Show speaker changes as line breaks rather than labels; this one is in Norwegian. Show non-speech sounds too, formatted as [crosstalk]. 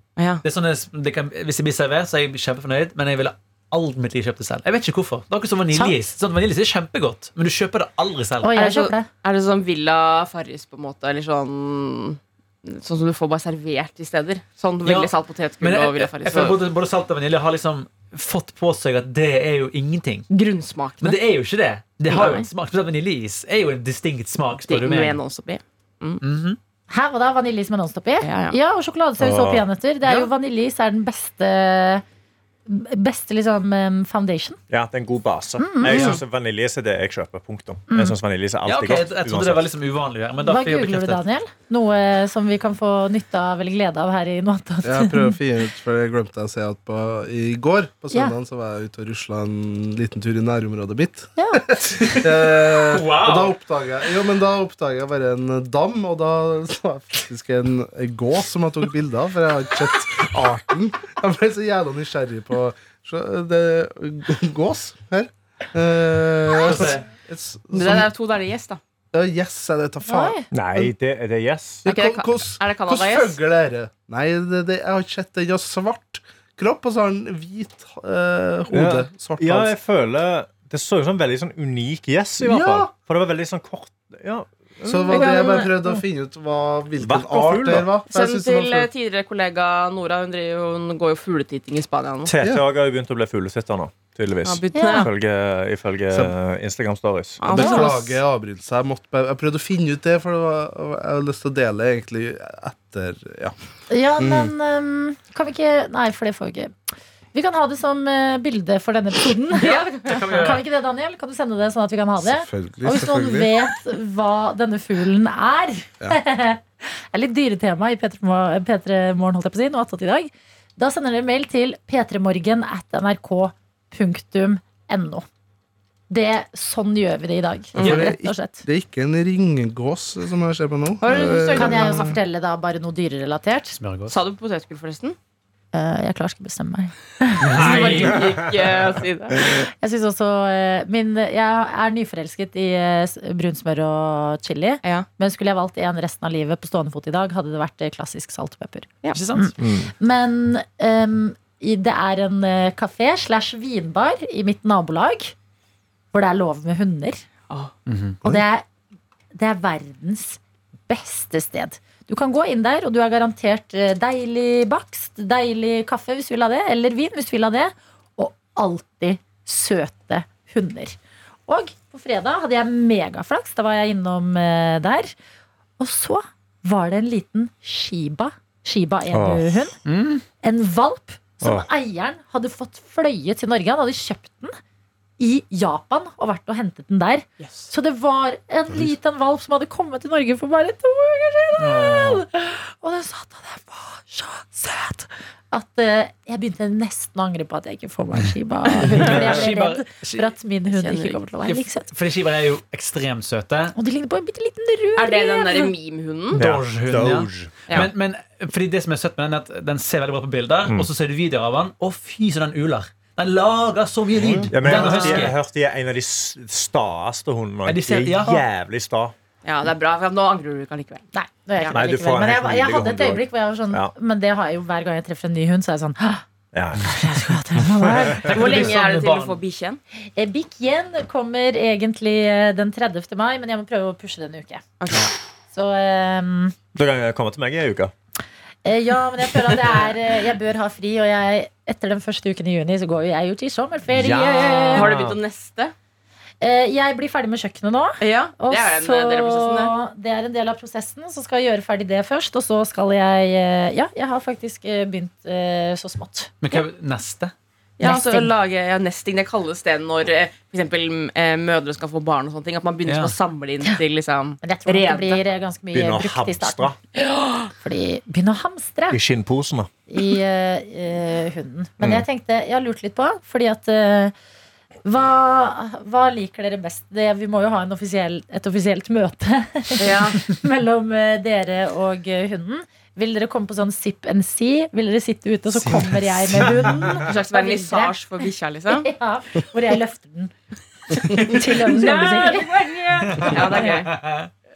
Ja.
Det er sånn jeg- det kan, hvis jeg blir servert, så er jeg kjempefornøyd, men jeg ville aldri mitt liv kjøpt det selv. Jeg vet ikke hvorfor. Det er akkurat som vaniljeis. Sånn, vaniljeis er kjempegodt, men du kjøper det aldri selv.
Oi,
Er
jeg
det, så,
kjøper det.
er det sånn Villa Farris, på en måte? Eller sånn Sånn som du får bare servert i steder? Sånn
Ja.
veldig salt
Men
potetgull og
jeg,
Villa
jeg,
Farris.
jeg føler
og
både, både salt og vanilje har liksom fått på seg at det er jo ingenting. Men
Grunnsmakene.
det er jo ikke det. Det har jo
Nei.
en smak. Spesielt vaniljeis er jo en distinkt smak, spør du
Digg med
meg.
noe oppi.
Her og da vaniljeis med Nonstop i.
Ja, ja.
og sjokoladesaus og
Åh.
peanøtter. Det er
Ja.
jo vaniljeis er den beste Beste liksom em, foundation.
Ja, det er en god base.
Mm,
Jeg synes vaniljeis er det jeg kjøper. Punktum. Jeg synes vaniljeis er
Ja,
alltid
ok, jeg,
godt.
jeg trodde det var liksom uvanlig å gjøre, men da
Hva
får jeg
googler du,
bekreftet.
Daniel? Noe eh, som vi kan få nytte av eller glede av her i noe annet.
Jeg prøver å finne ut, for jeg glemte å si at på, i går på
Ja.
søndagen så var jeg ute og rusla en liten tur i nærområdet mitt.
Ja.
[laughs] Eh, Og da
Wow!
oppdaga jeg, jo, men da oppdaget jeg bare en dam, og da så jeg faktisk en gås som jeg tok bilde av, for jeg har ikke sett arten. Jeg ble så jævla nysgjerrig på så eh, det, gås her. Eh,
se.
s-
Det
som-
er to der det er gjest, da.
ja, yes, jeg vet da faen.
Oi.
Nei, det, det er yes.
Er ikke det
Hvordan-
ka- er det Canada,
hvordan
yes?
fugl er det? Nei, det, det, jeg har ikke sett den. Den har svart kropp, og så har den hvit eh, hode. Svart
Ja, jeg
hals.
føler Det så ut som en veldig sånn unik yes, i hvert
Ja.
fall. For det var veldig sånn kort ja.
Så var det jeg bare prøvde å finne ut hva, hvilken
Vakker fugl,
art det
da.
var. for jeg
Mm. Send
synes den var
til
fugl.
eh, tidligere kollega Nora. Hun, driver, jo- hun går jo fugletitting i Spania nå.
Tete
Ja.
Haag har jo begynt å bli fuglesitter nå, tydeligvis.
Ja, bytt
Ja.
ned,
Ifølge, ifølge
Så-
eh, Instagram Stories.
Ja, altså.
Beklager avbrytelsen. Jeg, måtte bare- jeg prøvde å finne ut det, for det var, jeg har lyst til å dele egentlig etter ja.
Ja, men em, kan vi ikke Nei, for det får vi ikke. Vi kan ha det som eh, bilde for denne episoden. Kan vi ikke det, Daniel? Kan du sende det sånn at vi kan ha det?
Selvfølgelig.
Og hvis noen vet hva denne fuglen er [laughs] Det er litt dyretema i P3 Morgen, holdt jeg på å si, noe attåt i dag. Da sender dere mail til p3morgen at nrk.no. Det, sånn gjør vi det i dag,
For det,
rett og slett.
det er ikke en ringgås som jeg ser på nå.
Har du lyst til å-
Kan jeg også fortelle da bare noe dyrerelatert?
Smørgås.
Sa du potetgull, forresten?
Eh, Jeg klarer ikke å bestemme meg.
Nei. Ikke eh, si det.
Jeg synes også eh, min, Jeg er nyforelsket i eh, s- brunsmør og chili.
Ja.
Men skulle jeg valgt én resten av livet på stående fot i dag, hadde det vært eh, klassisk salt og pepper.
Ikke sant?
Men em, i, det er en eh, kafé slash vinbar i mitt nabolag hvor det er lov med hunder.
Åh.
Og det er, det er verdens beste sted. Du kan gå inn der, og du er garantert eh, deilig bakst, deilig kaffe hvis du vil ha det, eller vin hvis du vil ha det, og alltid søte hunder. Og på fredag hadde jeg megaflaks, da var jeg innom eh, der. Og så var det en liten Shiba, Shiba enu-hund en valp som
Åh.
eieren hadde fått fløyet til Norge. Han hadde kjøpt den i Japan og vært og hentet den der. Så det var en liten valp som hadde kommet til Norge for bare to uker siden! Og den satt og den var så søt! At eh, jeg begynte nesten å angre på at jeg ikke får meg en
[laughs]
shiba. For jeg ble
Shiba-
redd for at min hund
Kjenner
ikke kommer til å være like søt.
Fordi skiver er jo ekstremt søte.
Og de ligner på en bitte liten rød
Er det den derre
rev.
meme-hunden?
Ja.
Doge-hunden, ja.
Doge.
Ja.
Men, men fordi det som er søtt med den, er at den ser veldig bra på
Mm.
bilder, og så ser du videoer av den, og fy så den uler. Den lager så mye lyd.
Ja, men jeg,
den
har hørt de-
husky.
jeg har hørt de er en av de s- staeste hundene.
Ja, de ser-
de er
ja.
jævlig sta.
Ja, det er bra. for Nå angrer du ikke allikevel.
Nei, det gjør jeg
Nei,
ikke
du får
likevel. Men jeg,
helt
jeg hadde
nydelige
et øyeblikk hvor jeg var sånn
Ja.
Men det har jeg jo hver gang jeg treffer en ny hund, så er jeg sånn «Hå,
Ja.
jeg skulle hatt en hund her.
[laughs]
Tenk om
Hvor
det blir
lenge er det
sånn med
til å få
barn.
bikkjen?
Eh, Big Yen kommer egentlig eh, den 30. mai, men jeg må prøve å pushe det en uke.
Ok.
Så ehm,
Da kan jeg komme til meg i ei uke.
eh, ja, men jeg føler at det er eh, Jeg bør ha fri, og jeg, etter den første uken i juni så går jo jeg jo til sommerferie.
Ja.
Har du begynt å neste?
Eh, jeg blir ferdig med kjøkkenet nå.
Ja,
Og
det er eh, en
så,
del av prosessen. det.
det er en del av prosessen, så skal jeg gjøre ferdig det først. Og så skal jeg eh, Ja, jeg har faktisk eh, begynt eh, så smått.
Men hva er neste?
Ja, altså, å
Nesting.
lage ja, nesting det kalles det når eh, for eksempel, m- eh, mødre skal få barn. og sånne ting At man begynner
Ja.
sånn å samle inn til liksom,
Men jeg tror nok det
Rede.
blir eh, ganske mye
Begynne å
brukt i
hamstre
starten. Fordi begynne å hamstre.
i skinnposene.
i eh, eh, hunden. Men jeg tenkte, jeg har lurt litt på, fordi at eh, Hva, hva liker dere best? Det, vi må jo ha en offisiell, et offisielt møte [laughs]
Ja.
mellom eh, dere og eh, hunden. Vil dere komme på sånn sip and see? Vil dere sitte ute, og så kommer jeg med hunden? [laughs]
En slags
Hva vil
vernissasje for bikkja, liksom.
Ja, hvor jeg løfter den. Til den skal bli sikker.
Ja, det er gøy.